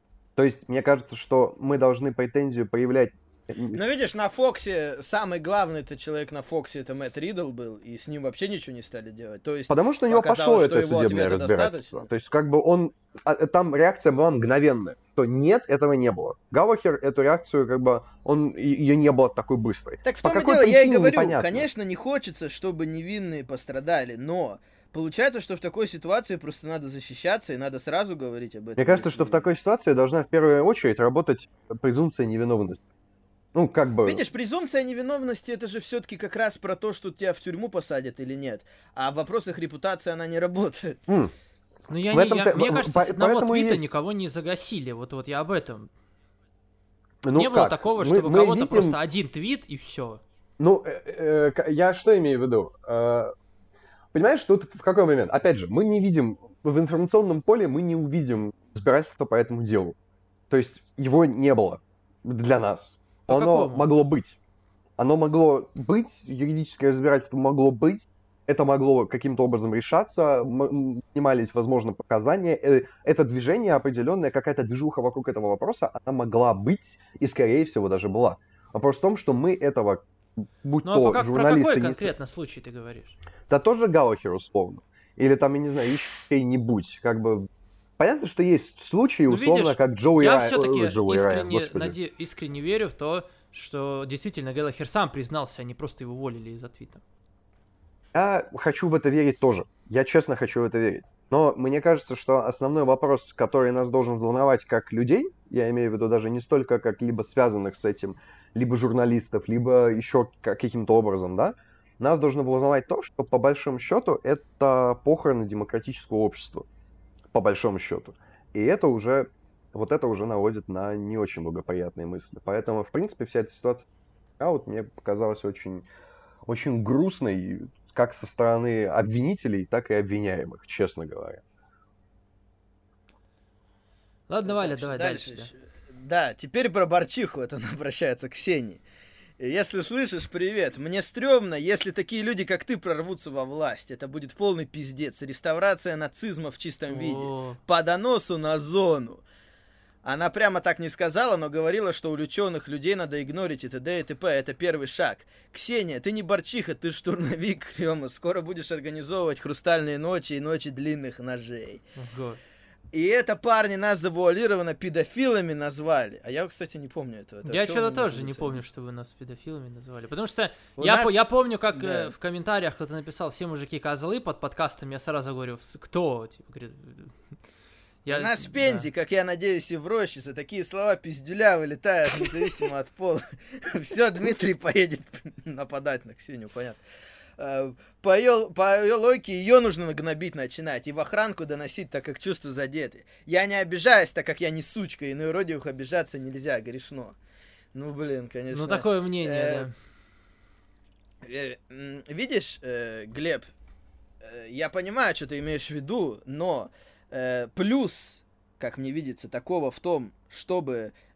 То есть, мне кажется, что мы должны претензию проявлять ну, видишь, на Фоксе самый главный это человек на Фоксе, это Мэтт Ридл был, и с ним вообще ничего не стали делать. То есть, Потому что у него пошло это судебное разбирательство. То есть, как бы он... А, там реакция была мгновенная. То нет, этого не было. Галлахер эту реакцию, как бы, он ее не было такой быстрой. Так в том и дело, я и говорю, непонятно. конечно, не хочется, чтобы невинные пострадали, но Получается, что в такой ситуации просто надо защищаться и надо сразу говорить об этом. Мне кажется, что в такой ситуации должна в первую очередь работать презумпция невиновности. Ну, как бы... Видишь, презумпция невиновности это же все-таки как раз про то, что тебя в тюрьму посадят или нет. А в вопросах репутации она не работает. Mm. Ну, я не, я, мне кажется, по, с одного твита есть... никого не загасили. Вот, вот я об этом. Ну, не как? было такого, чтобы у кого-то видим... просто один твит и все. Ну, э, э, я что имею в виду? Э, понимаешь, тут в какой момент? Опять же, мы не видим, в информационном поле мы не увидим разбирательства по этому делу. То есть его не было для нас. По Оно какому? могло быть. Оно могло быть, юридическое разбирательство могло быть, это могло каким-то образом решаться, снимались, возможно, показания. Э, это движение определенное, какая-то движуха вокруг этого вопроса, она могла быть и, скорее всего, даже была. Вопрос в том, что мы этого, будь ну, то а как, журналисты... про какой конкретно не... случай ты говоришь? Да тоже Галлахер, условно. Или там, я не знаю, еще чей-нибудь. Как бы Понятно, что есть случаи, ну, условно, видишь, как Джоуи Я Рай... все-таки искренне, наде... искренне верю в то, что действительно Гэллахер сам признался, они просто его уволили из-за твита. Я хочу в это верить тоже. Я честно хочу в это верить. Но мне кажется, что основной вопрос, который нас должен волновать как людей, я имею в виду даже не столько как либо связанных с этим, либо журналистов, либо еще каким-то образом, да, нас должно волновать то, что по большому счету это похороны демократического общества по большому счету. И это уже, вот это уже наводит на не очень благоприятные мысли. Поэтому, в принципе, вся эта ситуация а вот мне показалась очень, очень грустной, как со стороны обвинителей, так и обвиняемых, честно говоря. Ладно, Валя, давай дальше. дальше да. да, теперь про Борчиху, это он обращается к Ксении. Если слышишь, привет. Мне стрёмно, если такие люди, как ты, прорвутся во власть. Это будет полный пиздец. Реставрация нацизма в чистом О. виде. По доносу на зону. Она прямо так не сказала, но говорила, что уличенных людей надо игнорить и т.д. и т.п. Это первый шаг. Ксения, ты не борчиха, ты штурмовик, Рема. Скоро будешь организовывать хрустальные ночи и ночи длинных ножей. Ого. И это парни нас завуалированно педофилами назвали. А я, кстати, не помню этого. Это я что-то тоже не помню, что вы нас педофилами называли. Потому что я, нас... по, я помню, как да. э, в комментариях кто-то написал «Все мужики козлы» под подкастом. Я сразу говорю «Кто?» типа, говорит, я... У нас в Пензе, да. как я надеюсь, и в Рощице, такие слова пиздюля вылетают, независимо от пола. Все, Дмитрий поедет нападать на Ксению, понятно. Э, по ее, по ее логике ее нужно нагнобить начинать и в охранку доносить, так как чувства задеты. Я не обижаюсь, так как я не сучка, и на уродиях обижаться нельзя, грешно. Ну, блин, конечно. Ну, такое мнение, э, да. Э, видишь, Глеб, я понимаю, что ты имеешь в виду, но плюс, как мне видится, такого в том, чтобы